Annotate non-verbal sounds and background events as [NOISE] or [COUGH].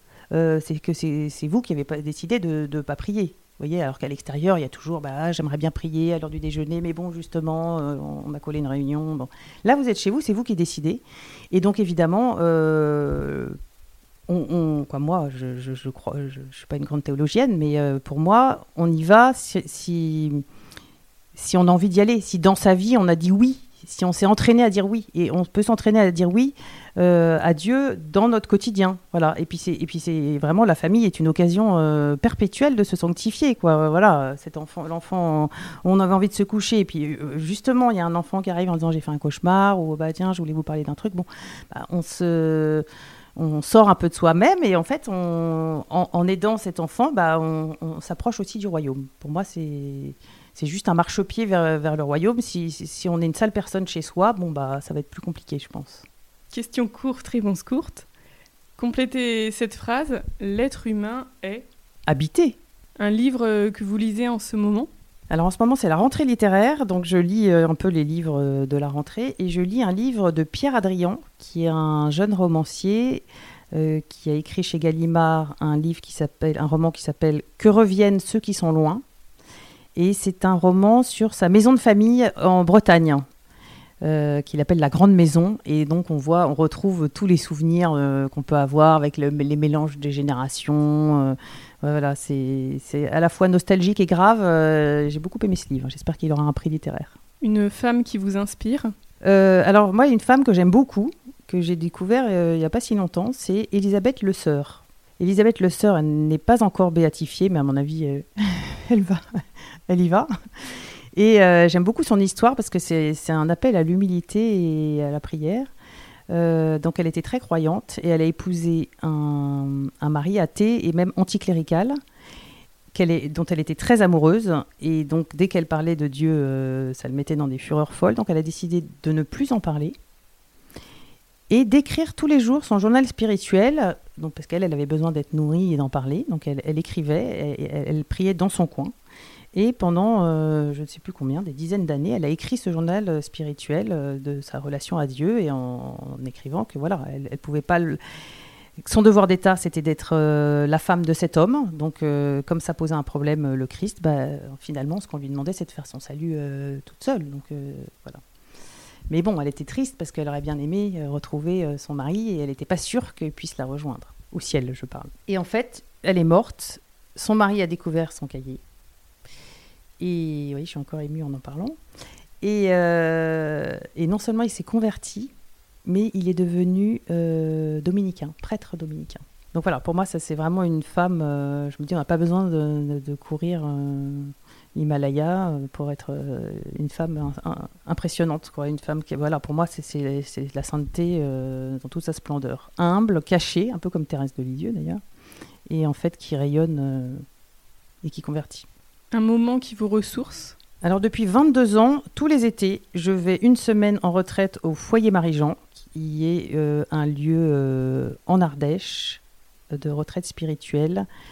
euh, c'est que c'est vous qui avez pas décidé de ne pas prier. Vous voyez, alors qu'à l'extérieur, il y a toujours, bah, j'aimerais bien prier à l'heure du déjeuner, mais bon, justement, euh, on m'a collé une réunion. Là, vous êtes chez vous, c'est vous qui décidez. Et donc, évidemment, euh, quoi, moi, je, je, crois, je, suis pas une grande théologienne, mais pour moi, on y va si si on a envie d'y aller, si dans sa vie on a dit oui, si on s'est entraîné à dire oui, et on peut s'entraîner à dire oui euh, à Dieu dans notre quotidien, voilà. Et puis c'est et puis c'est vraiment la famille est une occasion euh, perpétuelle de se sanctifier, quoi. Voilà, cet enfant, l'enfant, on avait envie de se coucher, et puis euh, justement il y a un enfant qui arrive en disant j'ai fait un cauchemar ou bah tiens je voulais vous parler d'un truc, bon, bah, on se on sort un peu de soi-même et en fait, en, aidant cet enfant, bah, on, s'approche aussi du royaume. Pour moi, c'est c'est juste un marchepied vers, vers le royaume. Si, si, on est une seule personne chez soi, bon bah ça va être plus compliqué, je pense. Question courte, réponse courte. Complétez cette phrase. L'être humain est habité. Un livre que vous lisez en ce moment alors en ce moment, c'est la rentrée littéraire, donc je lis euh, un peu les livres euh, de la rentrée et je lis un livre de Pierre Adrian, qui est un jeune romancier euh, qui a écrit chez Gallimard un livre qui s'appelle un roman qui s'appelle Que reviennent ceux qui sont loin. Et c'est un roman sur sa maison de famille en Bretagne. qu'il appelle la grande maison et donc on voit on retrouve tous les souvenirs qu'on peut avoir avec les mélanges des générations voilà, c'est à la fois nostalgique et grave. Euh, j'ai beaucoup aimé ce livre. J'espère qu'il aura un prix littéraire. Une femme qui vous inspire? Euh, Alors, moi, une femme que j'aime beaucoup, que j'ai découvert euh, il n'y a pas si longtemps, c'est Elisabeth Le Sœur. Elisabeth Le Sœur, n'est pas encore béatifiée, mais à mon avis, [LAUGHS] elle, va, elle y va. Et j'aime beaucoup son histoire parce que c'est un appel à l'humilité et à la prière. Euh, donc elle était très croyante et elle a épousé un, mari athée et même anticlérical dont elle était très amoureuse. Et donc dès qu'elle parlait de Dieu, euh, ça le mettait dans des fureurs folles. Donc elle a décidé de ne plus en parler et d'écrire tous les jours son journal spirituel, donc parce qu'elle elle avait besoin d'être nourrie et d'en parler. Donc elle, écrivait, elle, priait dans son coin. Et pendant, euh, je ne sais plus combien, des dizaines d'années, elle a écrit ce journal euh, spirituel euh, de sa relation à Dieu et en, écrivant que voilà, elle, pouvait pas. Son devoir d'État, c'était d'être la femme de cet homme. Donc, comme ça posait un problème, le Christ, bah, finalement, ce qu'on lui demandait, c'est de faire son salut toute seule. Donc, voilà. Mais bon, elle était triste parce qu'elle aurait bien aimé retrouver son mari et elle n'était pas sûre qu'il puisse la rejoindre. Au ciel, je parle. Et en fait, elle est morte. Son mari a découvert son cahier. Et oui, je suis encore émue en en parlant. Et, euh, non seulement il s'est converti, mais il est devenu euh, dominicain, prêtre dominicain. Donc voilà, pour moi, ça c'est vraiment une femme. Euh, je me dis, on n'a pas besoin de, de, courir l'Himalaya pour être une femme impressionnante. Quoi. Une femme qui, voilà, pour moi, c'est la sainteté dans toute sa splendeur. Humble, cachée, un peu comme Thérèse de Lisieux d'ailleurs, et en fait qui rayonne et qui convertit. Un moment qui vous ressource Alors depuis 22 ans, tous les étés, je vais une semaine en retraite au foyer Marie-Jean, qui est euh, un lieu euh, en Ardèche euh, de retraite spirituelle.